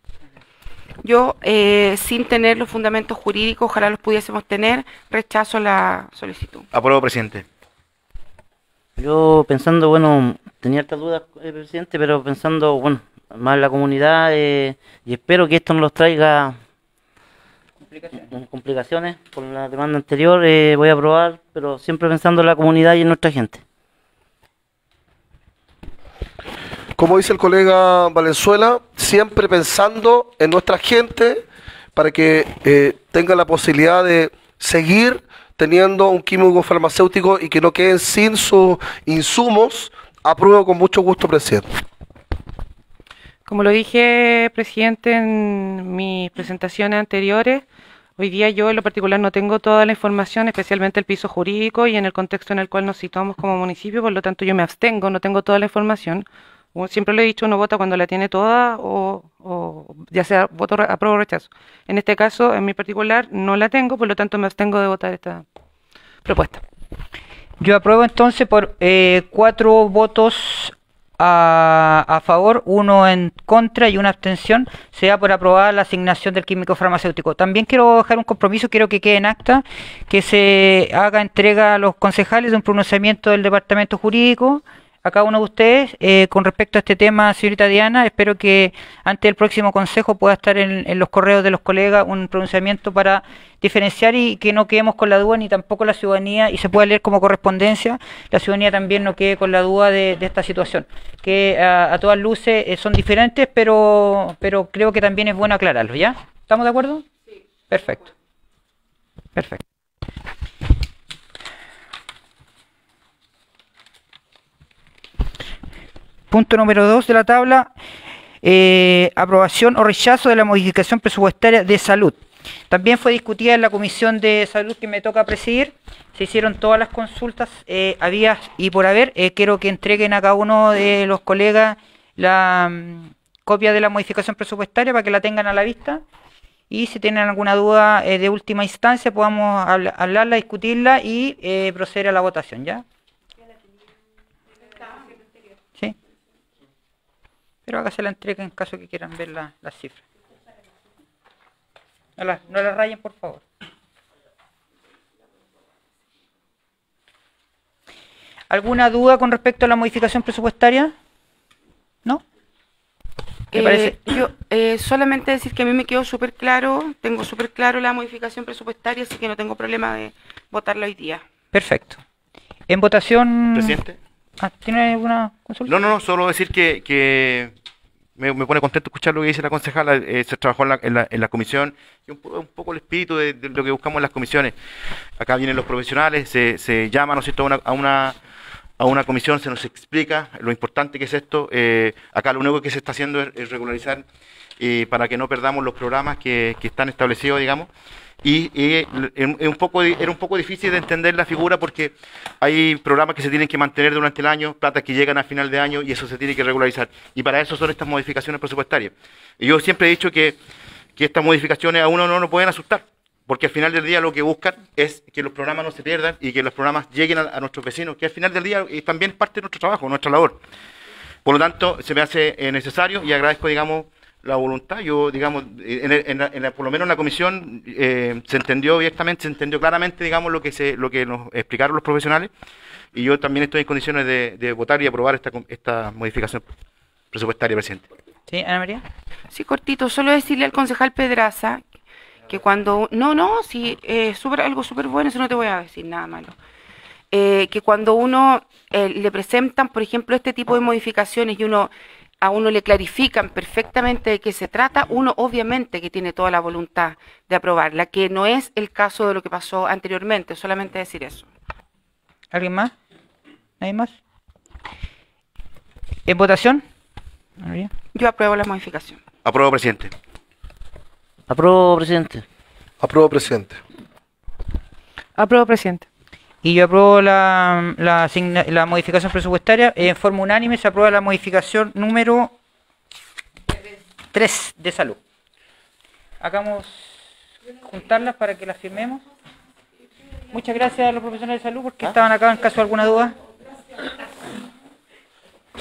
Yo, eh, sin tener los fundamentos jurídicos, ojalá los pudiésemos tener, rechazo la solicitud. Apruebo, presidente. Yo pensando, bueno, tenía estas dudas, eh, presidente, pero pensando, bueno, más la comunidad eh, y espero que esto nos los traiga complicaciones. complicaciones por la demanda anterior, eh, voy a aprobar, pero siempre pensando en la comunidad y en nuestra gente. Como dice el colega Valenzuela, siempre pensando en nuestra gente para que eh, tenga la posibilidad de seguir teniendo un químico farmacéutico y que no queden sin sus insumos, apruebo con mucho gusto, presidente. Como lo dije, presidente, en mis presentaciones anteriores, hoy día yo en lo particular no tengo toda la información, especialmente el piso jurídico y en el contexto en el cual nos situamos como municipio, por lo tanto yo me abstengo, no tengo toda la información. Siempre lo he dicho, uno vota cuando la tiene toda o, ya sea voto apruebo o rechazo. En este caso, en mi particular, no la tengo, por lo tanto me abstengo de votar esta propuesta. Yo apruebo entonces por eh, cuatro votos a, favor, uno en contra y una abstención, sea por aprobar la asignación del químico farmacéutico. También quiero dejar un compromiso, quiero que quede en acta, que se haga entrega a los concejales de un pronunciamiento del departamento jurídico a cada uno de ustedes eh, con respecto a este tema, señorita Diana. Espero que ante el próximo consejo pueda estar en, los correos de los colegas un pronunciamiento para diferenciar y que no quedemos con la duda ni tampoco la ciudadanía y se pueda leer como correspondencia. La ciudadanía también no quede con la duda de, esta situación, que a, todas luces eh, son diferentes, pero, pero creo que también es bueno aclararlo, ¿ya? ¿Estamos de acuerdo? Sí. Perfecto. Perfecto. Punto número 2 de la tabla, eh, aprobación o rechazo de la modificación presupuestaria de salud. También fue discutida en la comisión de salud que me toca presidir. Se hicieron todas las consultas, eh, había y por haber. Eh, quiero que entreguen a cada uno de los colegas la, copia de la modificación presupuestaria para que la tengan a la vista y si tienen alguna duda de última instancia podamos habl- hablarla, discutirla y proceder a la votación, ¿ya? Sí. Pero hágase la entrega en caso que quieran ver la- las cifras. No la, no la rayen, por favor. ¿Alguna duda con respecto a la modificación presupuestaria? ¿No? ¿Me Eh, parece? yo eh, solamente decir que a mí me quedó súper claro, tengo súper claro la modificación presupuestaria, así que no tengo problema de votarla hoy día. Perfecto. En votación... Presidente. Ah, ¿Tiene alguna consulta? No, no, no, solo decir que, que me, me pone contento escuchar lo que dice la concejala. eh, se trabajó en la, en la, en la comisión y un, un poco el espíritu de, lo que buscamos en las comisiones. Acá vienen los profesionales, se, se llama, ¿no es a una, a una, a una comisión, se nos explica lo importante que es esto. eh, acá lo único que se está haciendo es, es regularizar eh, para que no perdamos los programas que, que están establecidos, digamos. Y, y es un poco, era un poco difícil de entender la figura porque hay programas que se tienen que mantener durante el año, platas que llegan a final de año y eso se tiene que regularizar. Y para eso son estas modificaciones presupuestarias. Y yo siempre he dicho que, que estas modificaciones a uno no lo pueden asustar, porque al final del día lo que buscan es que los programas no se pierdan y que los programas lleguen a, nuestros vecinos, que al final del día eh, también es parte de nuestro trabajo, nuestra labor. Por lo tanto, se me hace necesario y agradezco, digamos, la voluntad. Yo, digamos, en, el- en la- en la- por lo menos en la comisión eh, se entendió abiertamente, se entendió claramente, digamos, lo que se, lo que nos explicaron los profesionales. Y yo también estoy en condiciones de, de votar y aprobar esta, esta modificación presupuestaria, presidente. ¿Sí, Ana María? Sí, cortito, solo decirle al concejal Pedraza que cuando... No, no, sí, eh, súper- algo súper bueno, eso no te voy a decir nada malo. Eh, que cuando uno eh, le presentan, por ejemplo, este tipo de modificaciones y uno a uno le clarifican perfectamente de qué se trata, uno obviamente que tiene toda la voluntad de aprobarla, que no es el caso de lo que pasó anteriormente, solamente decir eso. ¿Alguien más? ¿Nadie más? ¿En votación? Yo apruebo la modificación. Apruebo, presidente. Apruebo, presidente. Apruebo, presidente. Apruebo, presidente. Y yo apruebo la, la, la modificación presupuestaria. En forma unánime se aprueba la modificación número 3 de salud. Hagamos juntarlas para que las firmemos. Muchas gracias a los profesionales de salud porque estaban acá en caso de alguna duda.